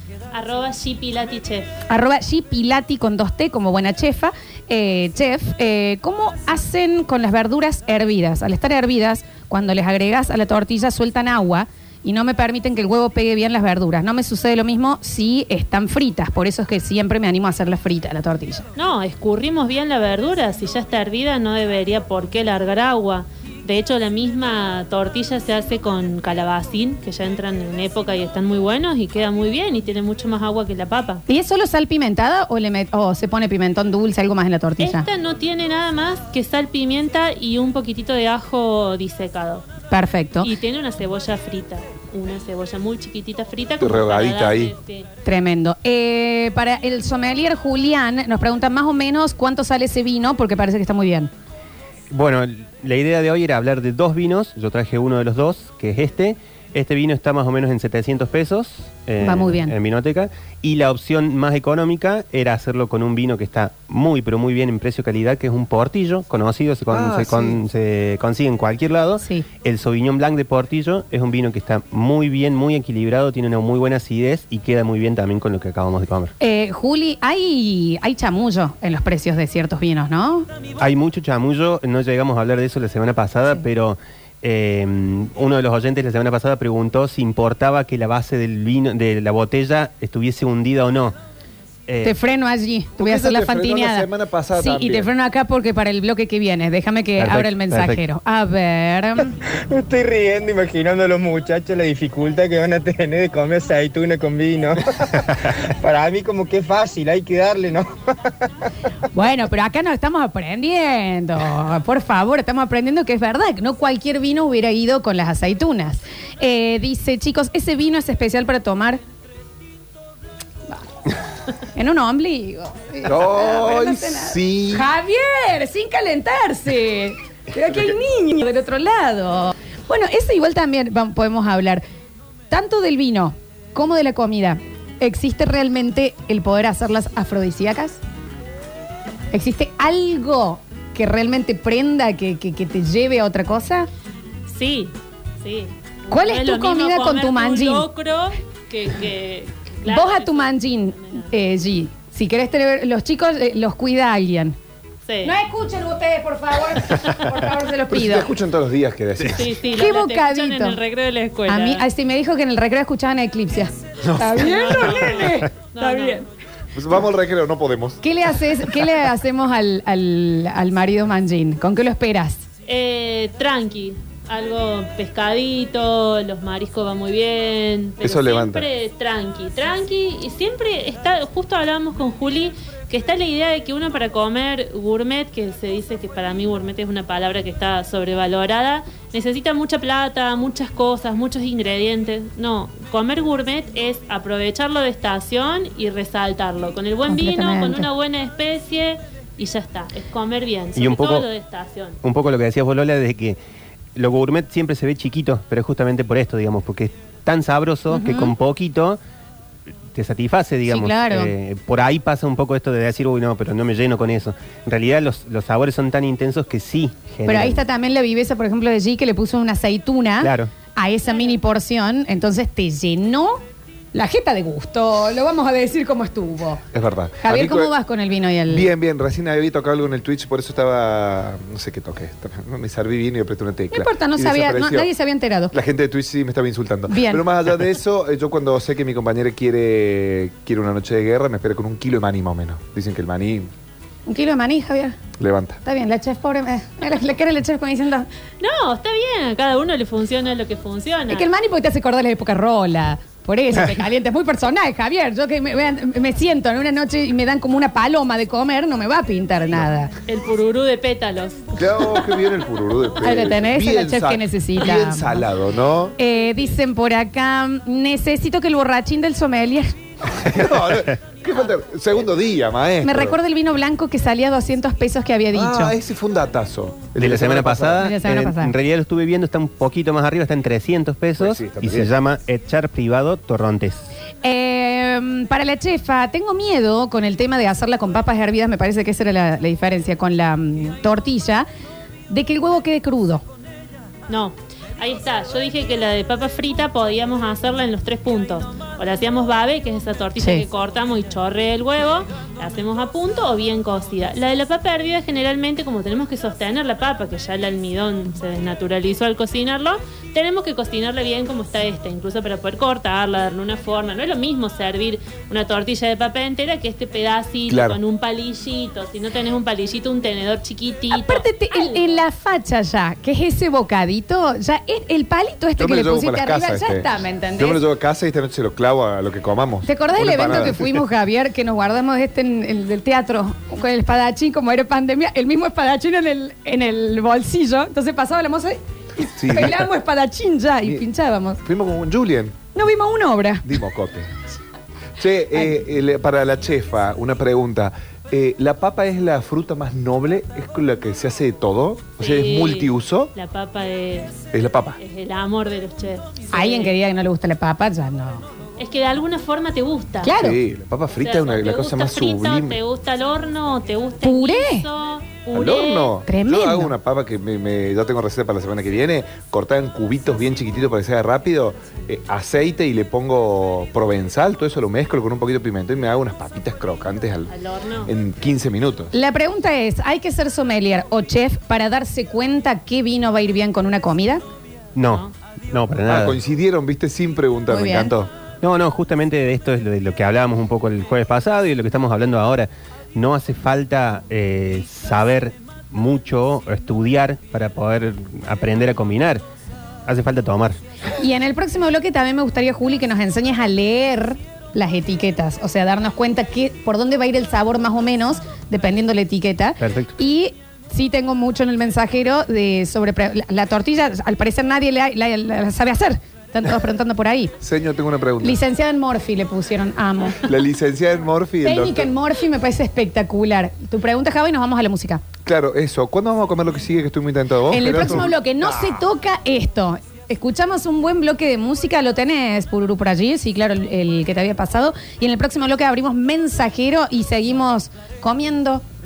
Arroba Chef. arroba Gpilati con dos T como buena chefa. Eh, chef, eh, ¿cómo hacen con las verduras hervidas? Al estar hervidas, cuando les agregas a la tortilla sueltan agua. Y no me permiten que el huevo pegue bien las verduras. No me sucede lo mismo si están fritas. Por eso es que siempre me animo a hacerla frita, la tortilla. No, escurrimos bien la verdura. Si ya está hervida, no debería por qué largar agua. De hecho, la misma tortilla se hace con calabacín, que ya entran en época y están muy buenos y queda muy bien y tiene mucho más agua que la papa. ¿Y es solo sal pimentada o, le met- o se pone pimentón dulce, algo más en la tortilla? Esta no tiene nada más que sal, pimienta y un poquitito de ajo disecado. Perfecto. Y tiene una cebolla frita, una cebolla muy chiquitita frita. Está como para rehogadita darle, ahí. sí. Tremendo. Eh, para el sommelier Julián, nos preguntan más o menos cuánto sale ese vino, porque parece que está muy bien. Bueno, la idea de hoy era hablar de dos vinos. Yo traje uno de los dos, que es este. Este vino está más o menos en 700 pesos. eh, Va muy bien. En vinoteca. Y la opción más económica era hacerlo con un vino que está muy, pero muy bien en precio-calidad, que es un portillo, conocido, se, con- Ah, se con- se consigue en cualquier lado. Sí. El Sauvignon Blanc de Portillo es un vino que está muy bien, muy equilibrado, tiene una muy buena acidez y queda muy bien también con lo que acabamos de comer. Eh, Juli, hay, hay chamullo en los precios de ciertos vinos, ¿no? Hay mucho chamullo, no llegamos a hablar de eso la semana pasada, Sí. pero eh, uno de los oyentes la semana pasada preguntó si importaba que la base del vino, de la botella estuviese hundida o no. Eh, Te freno allí, te voy a Porque hacer la ella te frenó la fantineada. semana pasada sí, y también. te freno acá porque para el bloque que viene, déjame que Perfecto, abra el mensajero. A ver. Me estoy riendo, imaginando a los muchachos la dificultad que van a tener de comer aceituna con vino. Para mí como que es fácil, hay que darle, ¿no? Bueno, pero acá nos estamos aprendiendo. Por favor, estamos aprendiendo que es verdad, que no cualquier vino hubiera ido con las aceitunas. Eh, dice, chicos, ese vino es especial para tomar. En un ombligo. ¡Ay, sí! Javier, sin calentarse. Pero aquí hay niños del otro lado. Bueno, eso igual también vam- podemos hablar. Tanto del vino como de la comida. ¿Existe realmente el poder hacerlas afrodisíacas? ¿Existe algo que realmente prenda, que, que- que te lleve a otra cosa? Sí, sí. ¿Cuál No es lo tu comida mismo con comerte tu un manjín? locro que- que- que- claro, Vos a que tu sí. manjín, eh, G. Si querés tener los chicos, eh, los cuida alguien. Sí. No escuchen ustedes, por favor. Por favor, se los Pero si pido. te escuchan todos los días que decís. Sí, sí, Qué Lola, te escuchan bocadito. en el recreo de la escuela. A mí, así me dijo que en el recreo escuchaban a Eclipse. Está bien, nene? No, Está no. bien. Pues vamos al recreo, no podemos. ¿Qué le, haces, ¿Qué le hacemos al, al, al marido Manjin? ¿Con qué lo esperas? Eh, tranqui, algo pescadito, los mariscos va muy bien. pero Eso levanta. Siempre tranqui, tranqui. Y siempre está, justo hablábamos con Juli, que está la idea de que uno para comer gourmet, que se dice que para mí gourmet es una palabra que está sobrevalorada, necesita mucha plata, muchas cosas, muchos ingredientes. No, comer gourmet es aprovecharlo de estación y resaltarlo. Con el buen vino, con Completamente. una buena especie, y ya está. Es comer bien. Y sobre todo un poco- lo de estación. un poco lo que decías vos, Lola, de que lo gourmet siempre se ve chiquito, pero es justamente por esto, digamos, porque es tan sabroso que con poquito te satisface, digamos. claro. Eh, por ahí pasa un poco esto de decir, uy, no, pero no me lleno con eso. En realidad los, los sabores son tan intensos que sí generan. Pero ahí está también la viveza, por ejemplo, de G que le puso una aceituna Claro. a esa mini porción, entonces te llenó la jeta de gusto. Lo vamos a decir como estuvo. Es verdad. A Javier, mí ¿cómo co- vas con el vino y el Bien, bien. Recién había tocado algo en el Twitch, por eso estaba. No sé qué toqué. No me serví vino y apreté una tecla. No importa, no Y sabía, no- desapareció. nadie se había enterado. La gente de Twitch sí me estaba insultando. Bien. Pero más allá de eso, eh, yo cuando sé que mi compañera quiere, quiere una noche de guerra, me espera con un kilo de maní más o menos. Dicen que el maní Un kilo de maní, Javier. levanta. Está bien, la chef pobre. me- me la, la cara de la chef como diciendo. No, está bien. A cada uno le funciona lo que funciona. Es que el maní porque te hace acordar la época rola. Por eso te calienta. Es muy personal, Javier. Yo que me, vean, me siento en una noche y me dan como una paloma de comer, no me va a pintar nada. El pururú de pétalos. Claro, que oh, bien el pururú de pez. Ahí lo tenés, Bien el chef sa- que necesitamos. Bien salado, ¿no? Eh, dicen por acá, necesito que el borrachín del sommelier No, no, ¿Qué falta? Segundo día, maestro. me recuerde el vino blanco que salía a 200 pesos que había dicho. Ah, ese fue un datazo. El De la semana pasada, De la semana en, pasada. en realidad lo estuve viendo, está un poquito más arriba, está en 300 pesos Pues sí, está y se bien. llama Echar Privado Torrontes. Eh, para la chefa, tengo miedo con el tema de hacerla con papas hervidas, me parece que esa era la, la diferencia con la mm, tortilla, de que el huevo quede crudo. No. Ahí está, yo dije que la de papa frita podíamos hacerla en los tres puntos. O la hacíamos babe, que es esa tortilla Sí. que cortamos y chorre el huevo, la hacemos a punto o bien cocida. La de la papa hervida generalmente, como tenemos que sostener la papa, que ya el almidón se desnaturalizó al cocinarlo, tenemos que cocinarla bien como está esta, incluso para poder cortarla, darle una forma. No es lo mismo servir una tortilla de papa entera que este pedacito Claro. con un palillito. Si no tenés un palillito, un tenedor chiquitito. Aparte, te- el- en la facha ya, que es ese bocadito, ya es el palito este Yo que me le lo llevo pusiste para las arriba, casas. ya este. está, ¿me entendés? Yo me lo llevo a casa y esta noche se lo clavo a lo que comamos. ¿Te acordás del Una evento empanada. que fuimos, Javier, que nos guardamos este en el del teatro con el espadachín, como era pandemia, el mismo espadachín en el, en el bolsillo? Entonces pasaba la moza y Sí. pelábamos espadachín ya y Bien. pinchábamos. Fuimos con Julian. No vimos una obra. Dimos cote. Che, eh, el- para la chefa, una pregunta. Eh, ¿La papa es la fruta más noble? ¿Es con la que se hace de todo? O sea, Sí. ¿es multiuso? La papa es, Es la papa. es el amor de los chefs. Sí. Alguien que diga que no le gusta la papa, ya no. Es que de alguna forma te gusta. Claro. Sí, la papa frita es una, de la cosa más sublime. Te gusta el horno, te gusta Puré. el guiso, Al puré. horno. Tremendo. Yo hago una papa que me, me- ya tengo receta para la semana que viene, cortada en cubitos bien chiquititos para que sea rápido, eh, aceite y le pongo provenzal, todo eso lo mezclo con un poquito de pimiento y me hago unas papitas crocantes al- Al horno. en 15 minutos. La pregunta es, ¿hay que ser sommelier o chef para darse cuenta qué vino va a ir bien con una comida? No, no, para Ah, nada. coincidieron, viste, sin preguntar, Muy me bien. encantó. No, no, justamente de esto es lo, de lo que hablábamos un poco el jueves pasado y de lo que estamos hablando ahora. No hace falta eh, saber mucho, o estudiar para poder aprender a combinar. Hace falta tomar. Y en el próximo bloque también me gustaría, Juli, que nos enseñes a leer las etiquetas, o sea, darnos cuenta que, por dónde va a ir el sabor más o menos, dependiendo la etiqueta. Perfecto. Y sí tengo mucho en el mensajero de sobre pre- la, la tortilla, al parecer nadie la, la- la- la sabe hacer. Están todos preguntando por ahí. Señor, tengo una pregunta. Licenciada en Morphy le pusieron, amo. la licenciada en Morphy y el Técnica doctor- en Morphy me parece espectacular. Tu pregunta, Java, y nos vamos a la música. Claro, eso. ¿Cuándo vamos a comer lo que sigue que estoy muy tentado? ¿Vos En el querés próximo otro? bloque no se toca esto. Escuchamos un buen bloque de música, lo tenés, Pururú, por allí, sí, claro, el, el que te había pasado. Y en el próximo bloque abrimos mensajero y seguimos comiendo,